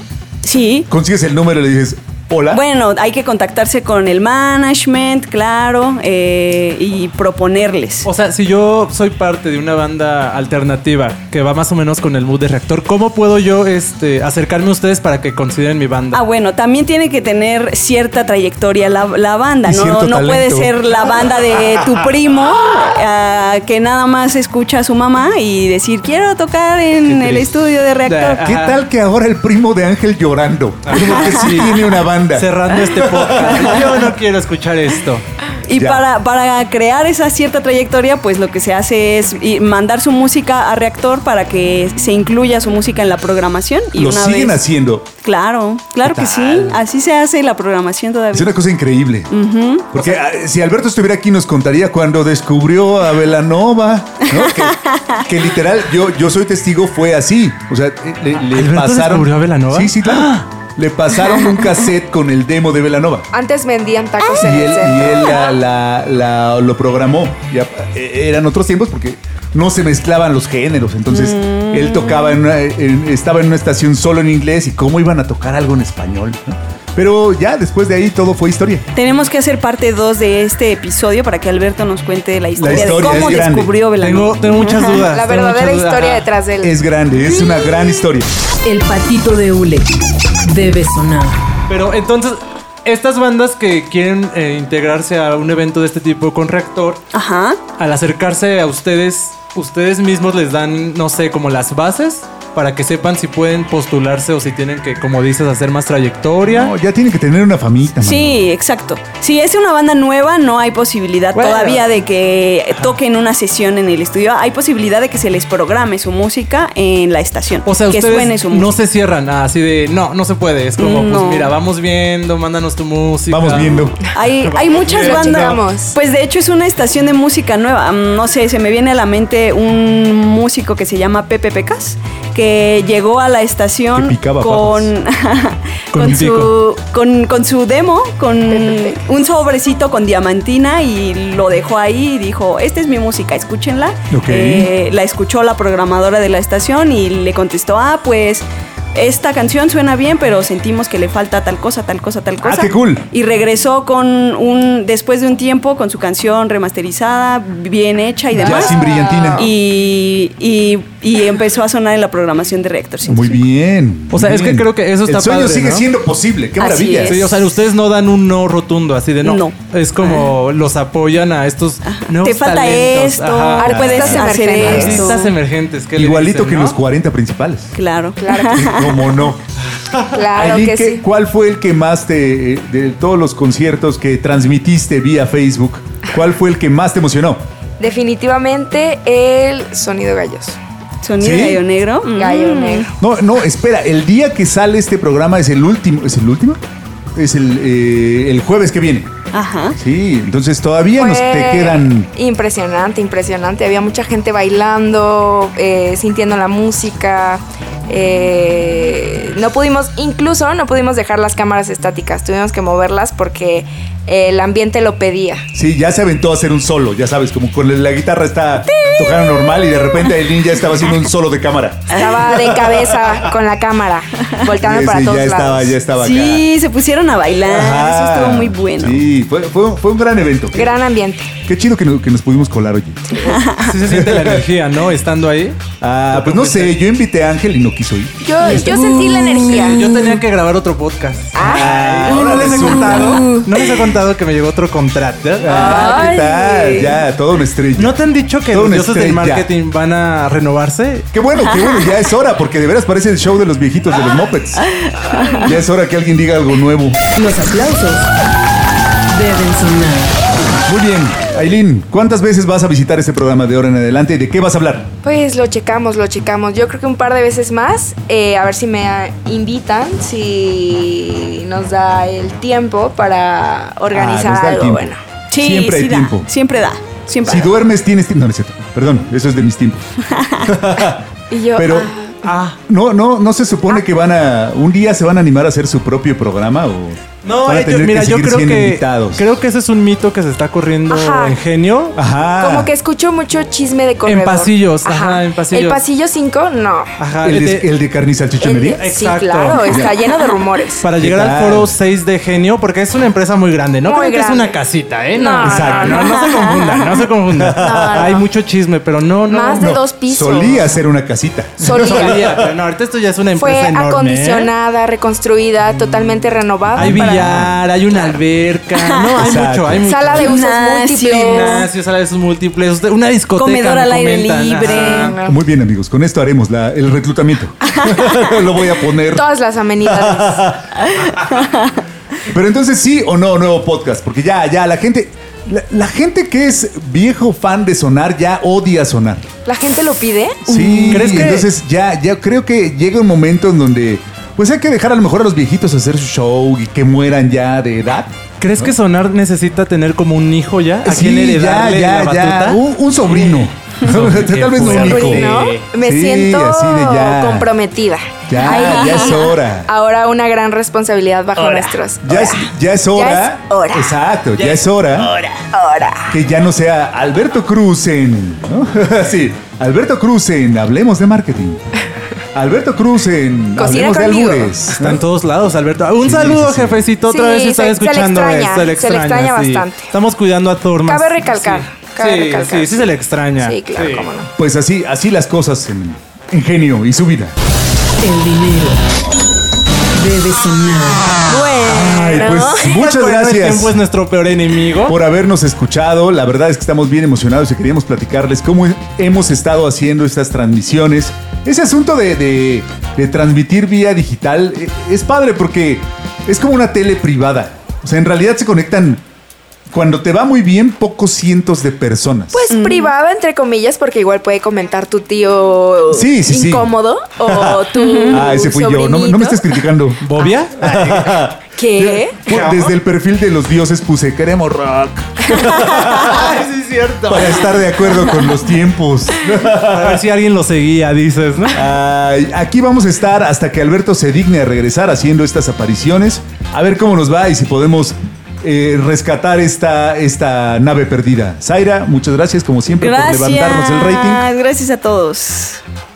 sí. consigues el número y le dices, hola. Bueno, hay que contactarse con el management, claro, eh, y proponerles. O sea, si yo soy parte de una banda alternativa que va más o menos con el mood de reactor, ¿cómo puedo yo este, acercarme a ustedes para que consideren mi banda? Ah, bueno, también tiene que tener cierta trayectoria la, la banda, Y ¿no? cierto No puede talento. ser la banda de tu primo ah, que nada más escucha a su mamá y decir, quiero tocar en Qué el triste. estudio de reactor. Ah, ¿Qué ajá. tal que ahora el primo de Ángel llorando? Porque sí tiene una banda. cerrando este podcast. Yo no quiero escuchar esto. Y Ya. para, para crear esa cierta trayectoria, pues lo que se hace es i- mandar su música a Reactor para que se incluya su música en la programación. Y Lo una siguen vez- haciendo. Claro, claro que sí. Así se hace la programación Es todavía. una cosa increíble. Porque ah, si Alberto estuviera aquí nos contaría cuando descubrió a Velanova, ¿no? que, que literal, yo, yo soy testigo, fue así. O sea, eh, le, le ¿Alberto pasaron... descubrió a Belanova? Ah. Sí, sí, claro. Le pasaron un cassette con el demo de Velanova. Antes vendían tacos Ah, Y en él, el centro. y él la- la- la- lo programó. Ya, eh, eran otros tiempos porque no se mezclaban los géneros. Entonces, Mm. él tocaba en una- en- estaba en una estación solo en inglés y cómo iban a tocar algo en español. no? Pero ya después de ahí todo fue historia. Tenemos que hacer parte 2 de este episodio para que Alberto nos cuente la historia, historia de cómo es grande. descubrió Belanova. Tengo, tengo muchas dudas. La tengo verdadera muchas dudas. historia Ajá. detrás del Es grande, es una gran historia. El patito de Ule debe sonar. Pero entonces, estas bandas que quieren eh, integrarse a un evento de este tipo con reactor, Ajá. al acercarse a ustedes, ustedes mismos les dan, no sé, como las bases para que sepan si pueden postularse o si tienen que, como dices, hacer más trayectoria. No, ya tiene que tener una famita. mano. Sí, exacto. Si es una banda nueva, no hay posibilidad Bueno. todavía de que toquen una sesión en el estudio. Hay posibilidad de que se les programe su música en la estación. O sea, que suene ustedes su no se música. cierran ah, así de, no, no se puede. Es como, No. pues mira, vamos viendo, mándanos tu música. Vamos viendo. Hay, hay muchas Lo bandas. checamos. Pues de hecho es una estación de música nueva. Mm, No sé, se me viene a la mente un músico que se llama Pepe Pecas, que llegó a la estación Que picaba con, Con con, un su, pico. con, con su demo, con Pepe un sobrecito con diamantina y lo dejó ahí y dijo, esta es mi música, escúchenla. Ok. Eh, la escuchó la programadora de la estación y le contestó, ah, pues... Esta canción suena bien, pero sentimos que le falta tal cosa, tal cosa, tal Ah, cosa. qué cool. Y regresó con un después de un tiempo con su canción remasterizada, bien hecha y Ya demás. sin brillantina. Y, y- y empezó a sonar en la programación de Reactor 100. Muy bien. O sea, muy es que bien. creo que eso está El sueño padre, sigue ¿no? siendo posible. Qué Así maravilla. es. Sí, o sea, ustedes no dan un no rotundo, así de no. No. Ah. Es como los apoyan a estos nuevos Te falta talentos. esto, Ajá. Artistas puedes hacer emergentes. esto. Artistas emergentes. ¿qué le Igualito dicen, que no? los 40 principales. Claro. Claro, que- ¿Cómo no? claro Aileen, que ¿qué- sí. ¿Cuál fue el que más te. eh, de todos los conciertos que transmitiste vía Facebook, ¿cuál fue el que más te emocionó? Definitivamente el sonido galloso. Sonido ¿Sí? gallo negro. Mm. Gallo negro. No, no, espera, el día que sale este programa es el último. ¿Es el último? Es el, eh, el jueves que viene. Ajá. Sí, entonces todavía nos Fue te quedan. Impresionante, impresionante. Había mucha gente bailando, eh, sintiendo la música. eh, no pudimos, incluso no pudimos dejar las cámaras estáticas. Tuvimos que moverlas porque el ambiente lo pedía. Sí, ya se aventó a hacer un solo, ya sabes, como con la guitarra está tocando normal y de repente Aileen ya estaba haciendo un solo de cámara. Estaba de cabeza con la cámara, volteando Ese para todos ya lados. estaba, ya estaba acá. Sí, se pusieron a bailar. Ajá. Eso estuvo muy bueno. Sí, fue, fue- fue un gran evento. Gran ambiente. Qué chido que, no- que nos pudimos colar, oye. Sí se siente la energía, ¿no? Estando ahí. Ah, pues no sé, yo invité a Ángel y este- no quiso ir. Yo, yo sentí la energía. Yo tenía que grabar otro podcast. Ah, no les he resulta. contado. No les he contado que me llegó otro contrato. Ah, ¿qué tal? Ay. Ya, todo una estrella. ¿No te han dicho que Toda los una dioses del estrella. marketing van a renovarse? Qué bueno, qué bueno, ya es hora, porque de veras parece el show de los viejitos de los mopeds. Ya es hora que alguien diga algo nuevo. Los aplausos deben sonar. Muy bien, Aileen, ¿cuántas veces vas a visitar este programa de ahora en adelante y de qué vas a hablar? Ah, Pues lo checamos, lo checamos. Yo creo que un par de veces más, eh, a ver si me ah, invitan, si nos da el tiempo para organizar Ah, nos da el algo tiempo. bueno. Sí, Siempre sí hay da, tiempo. Siempre da. Siempre Si da. duermes, tienes tiempo. No, no es cierto. Perdón, eso es de mis tiempos. Y yo, Pero. ah, Ah. No, no, no se supone que van a. Un día se van a animar a hacer su propio programa o. No, van a ellos- tener mira, yo seguir creo siendo que invitados? creo que ese es un mito que se está corriendo Ajá. en genio. Ajá. como que escucho mucho chisme de corredor. pasillos, ajá, en pasillos. El pasillo 5, no. Ajá. El de, este- el de carne y El de- salchichonería. sí, Exacto. claro, está lleno de rumores. Para ¿Qué llegar tal? al foro 6 de genio, porque es una empresa muy grande, no Muy creo que es grande. una casita, ¿eh? No, Exacto, no, no, no se confundan, no se confundan. no. Hay mucho chisme, pero no, no. Más de no. dos pisos. Solía ser una casita. Solía. Solía, pero no, ahorita esto ya es una empresa Fue enorme. ¿eh? acondicionada, reconstruida, totalmente renovada. Hay para- billar, hay una alberca, no, hay Exacto. mucho, hay mucho. Sala de usos Gimnasio. múltiples. gimnasio, sala de sus múltiples, una discoteca. Comedor me al aire comentan, libre. ajá. Muy bien, amigos, con esto haremos la- el reclutamiento. Lo voy a poner. Todas las amenidades. Pero entonces sí o no, nuevo podcast, porque ya, ya, la gente, la, la gente que es viejo fan de sonar ya odia sonar. ¿La gente lo pide? Sí, ¿Crees que- entonces ya, ya creo que llega un momento en donde, pues hay que dejar a lo mejor a los viejitos hacer su show y que mueran ya de edad. ¿Crees que Sonar necesita tener como un hijo ya? Uh, ¿A quién heredarle la batuta? Un, un sobrino. Tal vez no un fuerte. hijo. Sobrino, Pues me Pues Sí, siento así de ya. comprometida. Ya, Ay, ya es hora. Ahora una gran responsabilidad bajo nuestros. Ya es, ya es hora. es hora. Exacto, ya, es hora, Ahora. Que ya no sea Alberto Cruz en. ¿no? sí, Alberto Cruz en Hablemos de Marketing. Alberto Cruz en Cocina Hablemos de conmigo. Albures. Está en todos lados, Alberto. Ah, Un saludo, sí, sí. jefecito. Otra Sí, vez se- está se le escuchando extraña, esto. Se le extraña, sí. bastante. Estamos cuidando a Thor más. Cabe recalcar, Sí. cabe sí, recalcar. sí, sí se le extraña. Sí, claro, cómo no. Pues así, así las cosas en Ingenio y su vida. El dinero debe sonar. Ay, Bueno. pues muchas Recordar El gracias. tiempo es nuestro peor enemigo. por habernos escuchado. La verdad es que estamos bien emocionados y queríamos platicarles cómo hemos estado haciendo estas transmisiones. Ese asunto de, de- de transmitir vía digital eh, es padre porque es como una tele privada. O sea, en realidad se conectan, cuando te va muy bien, pocos cientos de personas. Pues privada, entre comillas, porque igual puede comentar tu tío Sí, sí, sí. incómodo o tu. ah, ese fui yo. No, me- no me estés criticando. ¿Bobia? ¿Eh? ¿Qué? Yo, Pues, Desde el perfil de los dioses puse queremos rock Ay, sí, es cierto. para estar de acuerdo con los tiempos. A ver si alguien lo seguía, dices, ¿no? Ay, aquí vamos a estar hasta que Alberto se digne a regresar haciendo estas apariciones. A ver cómo nos va y si podemos eh, rescatar esta, esta nave perdida. Zaira, muchas gracias como siempre Gracias. por levantarnos el rating. Gracias a todos.